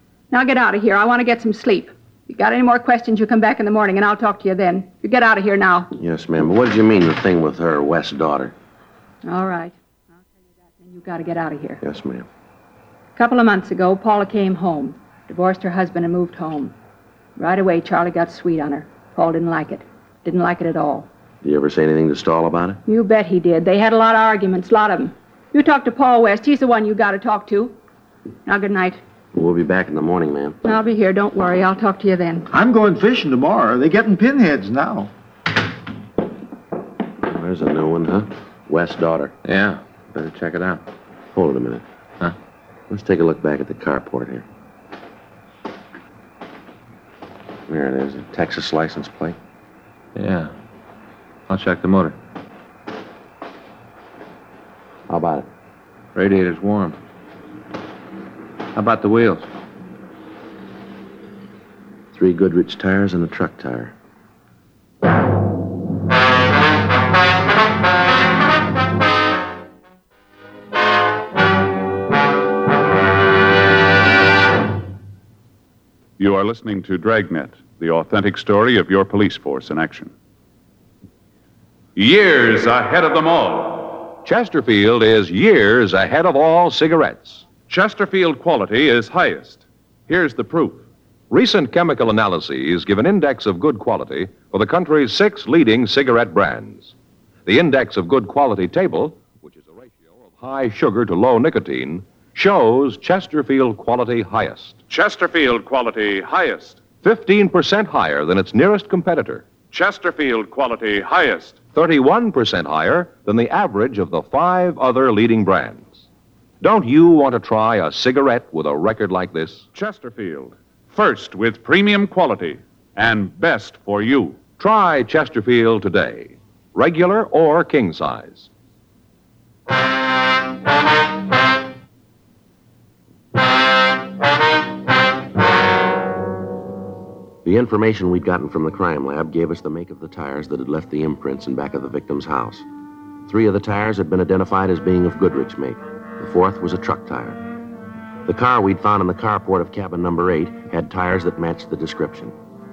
Now get out of here. I want to get some sleep. You got any more questions, you come back in the morning and I'll talk to you then. You get out of here now. Yes, ma'am. But what did you mean, the thing with her West's daughter? All right. I'll tell you that. Then you got to get out of here. Yes, ma'am. A couple of months ago, Paula came home, divorced her husband, and moved home. Right away, Charlie got sweet on her. Paul didn't like it. Didn't like it at all. Did you ever say anything to Stahl about it? You bet he did. They had a lot of arguments, a lot of them. You talk to Paul West. He's the one you got to talk to. Now, good night. We'll be back in the morning, ma'am. I'll be here. Don't worry. I'll talk to you then. I'm going fishing tomorrow. They're getting pinheads now. There's a new one, huh? West's daughter. Yeah. Better check it out. Hold it a minute. Huh? Let's take a look back at the carport here. There it is, a Texas license plate. Yeah. I'll check the motor. How about it? Radiator's warm. How about the wheels? Three Goodrich tires and a truck tire. You are listening to Dragnet, the authentic story of your police force in action. Years ahead of them all. Chesterfield is years ahead of all cigarettes. Chesterfield quality is highest. Here's the proof. Recent chemical analyses give an index of good quality for the country's six leading cigarette brands. The index of good quality table, which is a ratio of high sugar to low nicotine, shows Chesterfield quality highest, Chesterfield quality highest. 15% higher than its nearest competitor, Chesterfield quality highest. 31% higher than the average of the five other leading brands. Don't you want to try a cigarette with a record like this? Chesterfield, first with premium quality and best for you. Try Chesterfield today, regular or king size. The information we'd gotten from the crime lab gave us the make of the tires that had left the imprints in back of the victim's house. Three of the tires had been identified as being of Goodrich make. The fourth was a truck tire. The car we'd found in the carport of cabin number eight had tires that matched the description.